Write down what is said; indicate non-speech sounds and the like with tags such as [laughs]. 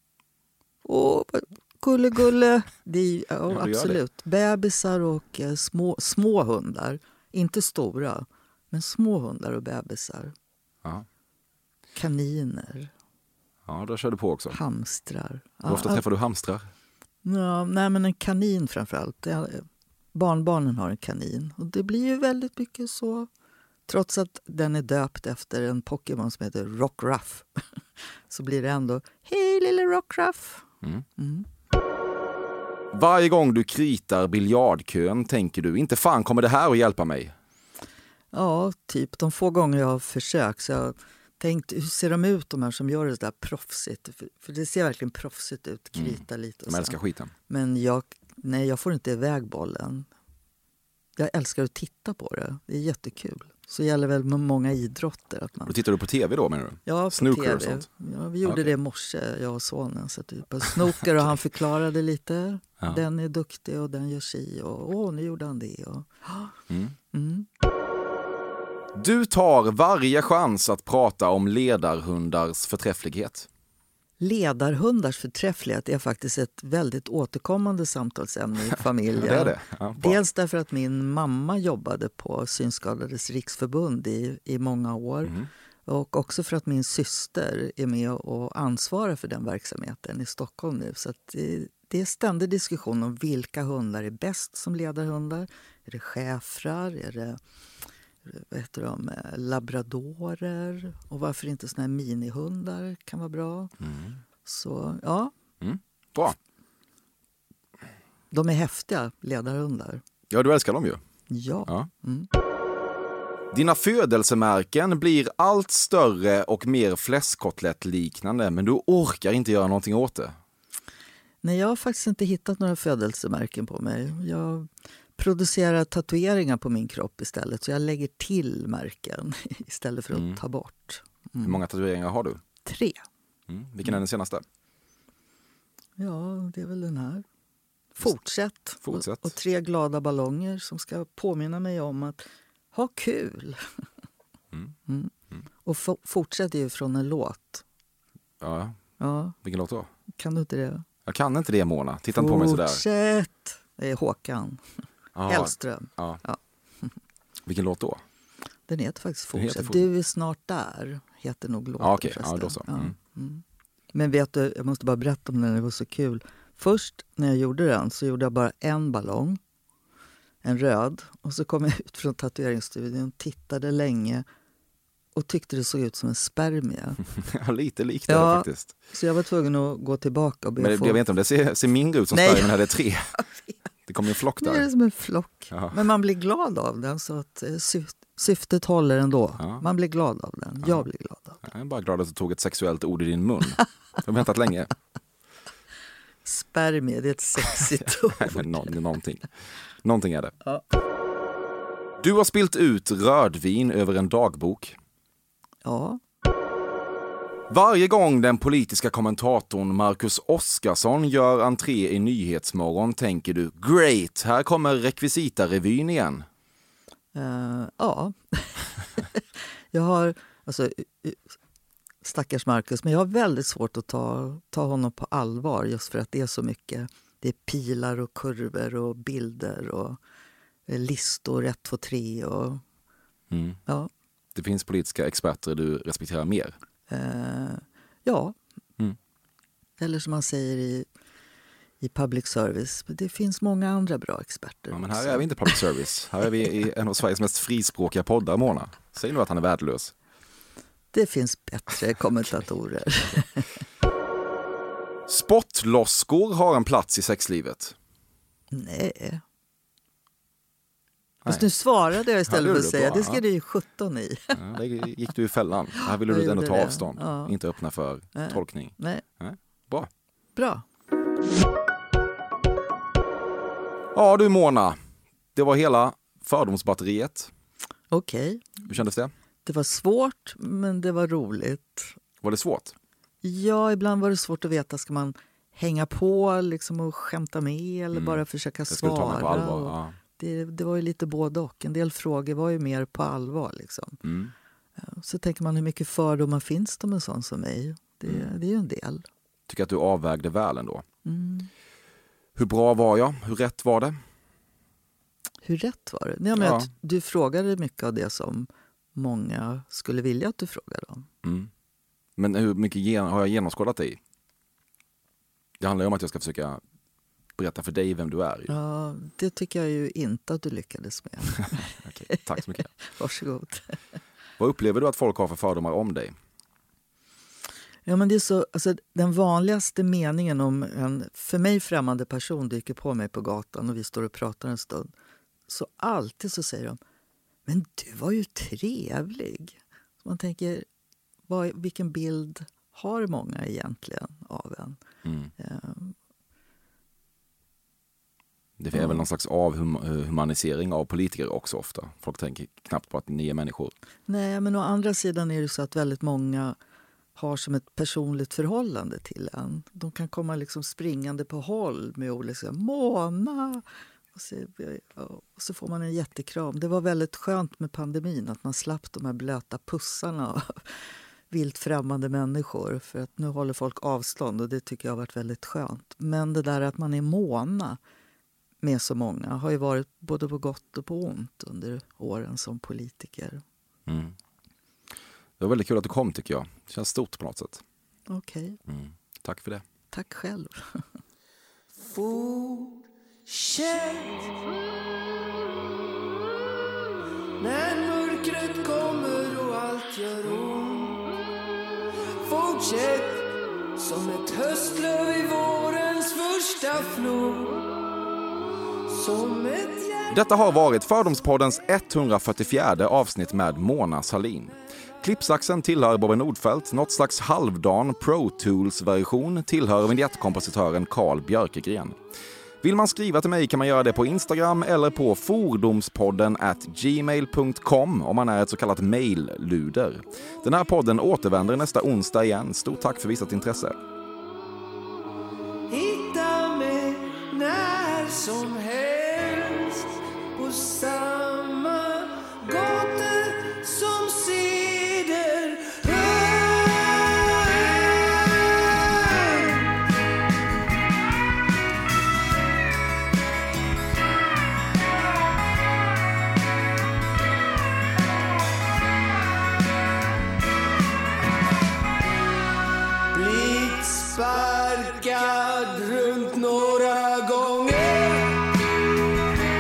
Åh, gulle, gulle. Det är, [laughs] ja, gör det. absolut. Bebisar och eh, små, små hundar. Inte stora, men små hundar och bebisar. Ja, Kaniner, ja då kör du på också. hamstrar. Hur ofta Ja, träffar du hamstrar? Ja, nej, men en kanin framför allt. Barnbarnen har en kanin. Och det blir ju väldigt mycket så. Trots att den är döpt efter en Pokémon som heter Rockruff [laughs] så blir det ändå Hej lille Rockruff! Mm. Mm. Varje gång du kritar biljardkön tänker du, inte fan kommer det här att hjälpa mig. Ja, typ de få gånger jag har försökt så jag tänkt hur ser de ut de här som gör det där proffsigt? För, för det ser verkligen proffsigt ut, krita lite och De så. älskar skiten. Men jag, nej, jag får inte iväg bollen. Jag älskar att titta på det. Det är jättekul. Så gäller väl med många idrotter. Att man, Då tittar du på tv då menar du? ja, på snooker och TV. sånt? Ja, vi gjorde Okej. det i morse, jag och sonen. Så typ, snooker och han förklarade lite. Ja. Den är duktig och den gör si och åh, nu gjorde han det. Och, Mm. mm. Du tar varje chans att prata om ledarhundars förträfflighet. Ledarhundars förträfflighet är faktiskt ett väldigt återkommande samtalsämne i [laughs] familjen. Det är det. Ja. Dels därför att min mamma jobbade på Synskadades riksförbund i, i många år. Mhm. Och också för att min syster är med och ansvarar för den verksamheten i Stockholm nu. Så det, det är ständig diskussion om vilka hundar är bäst som ledarhundar. Är det schäfrar? Är det vad heter de, eh, labradorer? Och varför inte såna här minihundar kan vara bra. Mm. Så ja, Bra. de är häftiga ledarhundar. Ja, du älskar dem ju. Ja. Ja. Mm. Dina födelsemärken blir allt större och mer fläskkotlettliknande, men du orkar inte göra någonting åt det. Nej, jag har faktiskt inte hittat några födelsemärken på mig. Jag producerar tatueringar på min kropp istället. Så jag lägger till märken [laughs] istället för att Mm. ta bort. Hur många tatueringar har du? Tre. Mm. Vilken är den senaste? Ja, det är väl den här. Fortsätt. Fortsätt. Och, och tre glada ballonger som ska påminna mig om att ha kul. [laughs] Mm. Mm. Och fo- fortsätt är ju från en låt. Ja, Ja, vilken låt då? kan du inte det? Jag kan inte det Mona. Titta inte på mig sådär. Fortsätt! Det är Håkan Hellström. Ja. Ja. [laughs] Vilken låt då? Den heter faktiskt Fortsätt. Fort- Du är snart där, heter nog låten Ja, okej. Ja, då så. Mm. Mm. Men vet du, jag måste bara berätta om den, det var så kul. Först när jag gjorde den så gjorde jag bara en ballong, en röd. Och så kom jag [laughs] ut från tatueringsstudion, tittade länge och tyckte det såg ut som en spermie. [laughs] Ja, lite likt är Ja. det faktiskt. Så jag var tvungen att gå tillbaka och be Men det, få... jag vet inte om det ser, ser mindre ut som. Sverige, men här är det tre. Det kommer en flock Nu är det där. som en flock. Ja. Men man blir glad av den så att eh, syf- syftet håller ändå. Ja. Man blir glad av den. Jag blir glad av den. Jag är bara glad att du tog ett sexuellt ord i din mun. Jag har väntat länge. [laughs] Spermie, det är ett sexigt ord. [laughs] Nej, men nå- någonting. någonting är det. Ja. Du har spilt ut rödvin över en dagbok. Ja, Varje gång den politiska kommentatorn Marcus Oskarsson gör entré i Nyhetsmorgon tänker du great, här kommer rekvisitarevyn igen. Eh, ja. [laughs] jag har, alltså, eh, eh, stackars Marcus, men jag har väldigt svårt att ta, ta honom på allvar just för att det är så mycket. Det är pilar och kurvor och bilder och listor, ett, två, tre och Mm. ja. Det finns politiska experter du respekterar mer. Eh, ja. Mm. Eller som man säger i, i public service, det finns många andra bra experter. Ja, men här också. är vi inte public service. Här är vi i [laughs] en av Sveriges mest frispråkiga poddar, Mona. Säg nu att han är värdelös. Det finns bättre kommentatorer. [laughs] Spottloskor har en plats i sexlivet. Nej. Fast nu svarade jag Ja, istället för att säga, bra, det ska du ju 17 i. Ja, där gick du i fällan. Här ville du ändå ta det. avstånd, Ja. inte öppna för Nej. tolkning. Nej, Bra. bra. Ja du Mona, det var hela fördomsbatteriet. Okej. Hur kändes det? Det var svårt, men det var roligt. Var det svårt? Ja, ibland var det svårt att veta, ska man hänga på liksom och skämta med eller Mm. bara försöka svara? och Ja. Det, det var ju lite både och. En del frågor var ju mer på allvar. Liksom. Mm. Så tänker man, hur mycket fördomar finns det om en sån som mig? Det, Mm. det är ju en del. Tycker att du avvägde väl ändå. Mm. Hur bra var jag? Hur rätt var det? Hur rätt var det? Nej, men Ja. Du frågade mycket av det som många skulle vilja att du frågade om. Mm. Men hur mycket har jag genomskådat dig? Det handlar ju om att jag ska försöka berätta för dig vem du är. Ja, det tycker jag ju inte att du lyckades med. [laughs] Okej, tack så mycket. [laughs] Varsågod. Vad upplever du att folk har för fördomar om dig? Ja, men det är så, alltså, den vanligaste meningen om en för mig främmande person dyker på mig på gatan och vi står och pratar en stund. Så alltid så säger de Men du var ju trevlig. Så man tänker, vad, vilken bild har många egentligen av en? Mm. Eh, Det är väl någon slags avhumanisering av politiker också ofta. Folk tänker knappt på att ni är människor. Nej, men å andra sidan är det så att väldigt många har som ett personligt förhållande till en. De kan komma liksom springande på håll med ord liksom Mona! Och så, och så får man en jättekram. Det var väldigt skönt med pandemin att man slapp de här blöta pussarna av [laughs] vilt främmande människor. För att nu håller folk avstånd och det tycker jag har varit väldigt skönt. Men det där att man är Mona med så många har ju varit både på gott och på ont under åren som politiker. Mm. Det var väldigt kul att du kom tycker jag. Det känns stort på något sätt. Okej, Mm. Tack för det. tack själv. Fortsätt När mörkret kommer och allt gör ont Fortsätt som ett höstlöv i vårens första flod detta har varit Fördomspoddens 144 avsnitt med Mona Salin. Klippsaxen tillhör Bobby Nordfeldt, något slags halvdan Pro Tools-version tillhör vignettkompositören Carl Björkegren. Vill man skriva till mig kan man göra det på Instagram eller på fordomspodden at gmail.com om man är ett så kallat mailluder. Den här podden återvänder nästa onsdag igen. Stort tack för visat intresse. Hitta mig när som